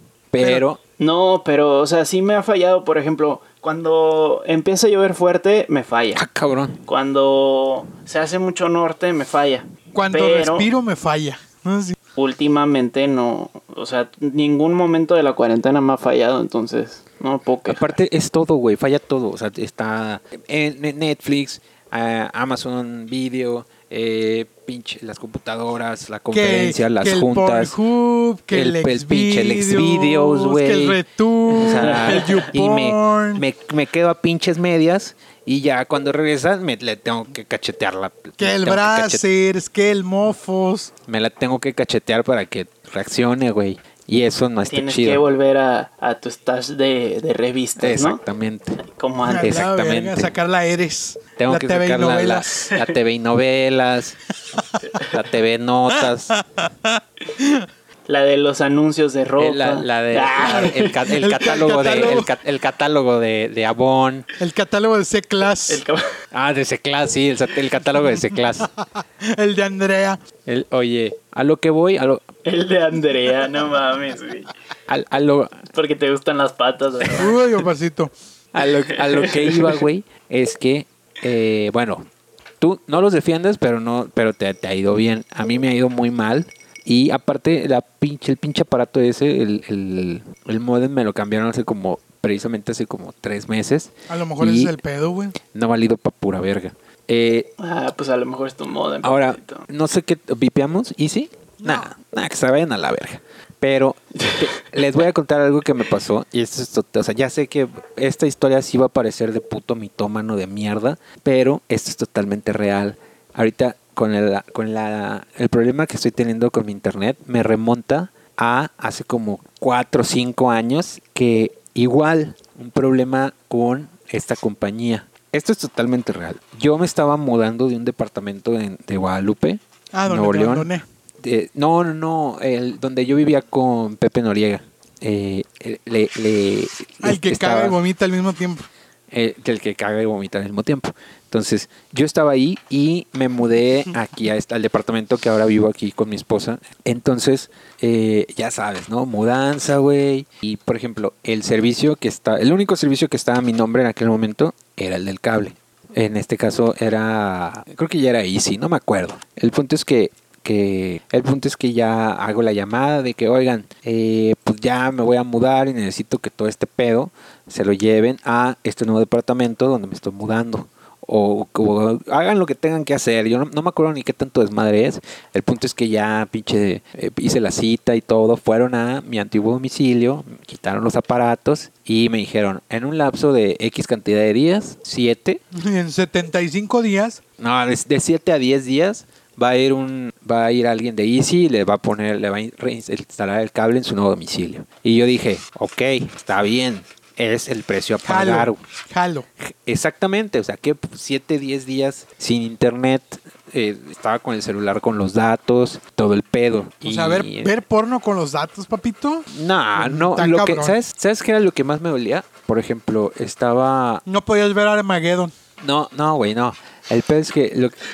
Pero, No, pero, o sea, sí me ha fallado, por ejemplo, cuando empieza a llover fuerte, me ah, falla. cabrón. Cuando se hace mucho norte, me falla. Cuando Pero- respiro me falla. No sé si- últimamente no, o sea, ningún momento de la cuarentena me ha fallado, entonces no puedo quejar. Aparte es todo, güey, falla todo. O sea, está en en Netflix, eh, Amazon Video, eh, pinche, las computadoras, la conferencia, las que juntas. El Pornhub, que el, el pues, pinche el Xvideos, Xvideos, güey. Que el Retu, O sea, el y me, YouPorn. me, me quedo a pinches medias y ya cuando regresan me le tengo que cachetear la que el tengo cachete- Brasers, que el Mofos. me la tengo que cachetear para que reaccione, güey. Y eso no está Tienes que chido. volver a, a tu stash de, de revistas, ¿no? Exactamente. Como a la antes. Ah, Exactamente. verga, sacar la Eres. Tengo la que TV y sacar la- la, novelas. la TV y novelas, la TV notas, La de los anuncios de ropa. eh, la, la de, Ah, la- el, ca- el El catálogo de catálogo. el, ca- el catálogo de, de Avon. El catálogo de C-Class. el El, cab- Ah, de C-Class, sí, el, sat- el catálogo de C-Class. de Andrea. El- Oye, a lo que voy, a lo, el de Andrea, no mames, güey. a, a lo, Porque te gustan las patas, güey. Uy, Omarcito. a lo, a lo que iba, güey, es que, eh, bueno, tú no los defiendes, pero no, pero te, te ha ido bien. A mí me ha ido muy mal. Y aparte, la pinche, el pinche aparato ese, el, el, el modem me lo cambiaron hace como, precisamente hace como tres meses. A lo mejor Y- ese es el pedo, güey. No ha valido pa' pura verga. Eh, Ah, pues a lo mejor es tu moda. ahora, no sé qué, ¿vipeamos? ¿Y sí? Nada, nada, que se vayan a la verga. Pero te- les voy a contar algo que me pasó. Y esto es tot- o sea, ya sé que esta historia sí va a parecer de puto mitómano de mierda, pero esto es totalmente real. Ahorita con, el, con la, el problema que estoy teniendo con mi internet me remonta a hace como 4 o 5 años que igual un problema con esta compañía. Esto es totalmente real. Yo me estaba mudando de un departamento en- de Guadalupe, Ah, donde Nuevo te León. abandoné. Eh, no, no, no. El, donde yo vivía con Pepe Noriega. Eh, eh, le, le- Al Ah, que este estaba- caga y vomita al mismo tiempo. eh, El que caga y vomita al mismo tiempo. Entonces, yo estaba ahí y me mudé aquí a este- al departamento que ahora vivo aquí con mi esposa. Entonces, eh, ya sabes, ¿no? Mudanza, güey. Y, por ejemplo, el servicio que está... El único servicio que estaba a mi nombre en aquel momento era el del cable. En este caso era... Creo que ya era Easy, no me acuerdo. El punto es que que el punto es que ya hago la llamada de que oigan eh, pues ya me voy a mudar y necesito que todo este pedo se lo lleven a este nuevo departamento donde me estoy mudando o, o hagan lo que tengan que hacer yo no, no me acuerdo ni qué tanto desmadre es el punto es que ya pinche eh, hice la cita y todo fueron a mi antiguo domicilio quitaron los aparatos y me dijeron en un lapso de x cantidad de días siete Y en 75 días, no, de- de 7 a 10 días va a ir un va a ir alguien de Easy y le va a poner le va a in- reinstalar el cable en su nuevo domicilio. Y yo dije, ok, está bien, es el precio a jalo. pagar. Jalo. Exactamente, o sea que 7, 10 días sin internet, eh, estaba con el celular con los datos, todo el pedo. O sea, ver, ver porno con los datos, papito. Nah, no, Está lo que, cabrón. ¿sabes, ¿sabes qué era lo que más me dolía? Por ejemplo, estaba... No podías ver Armageddon. No, no, güey, no. El pedo es que... Lo,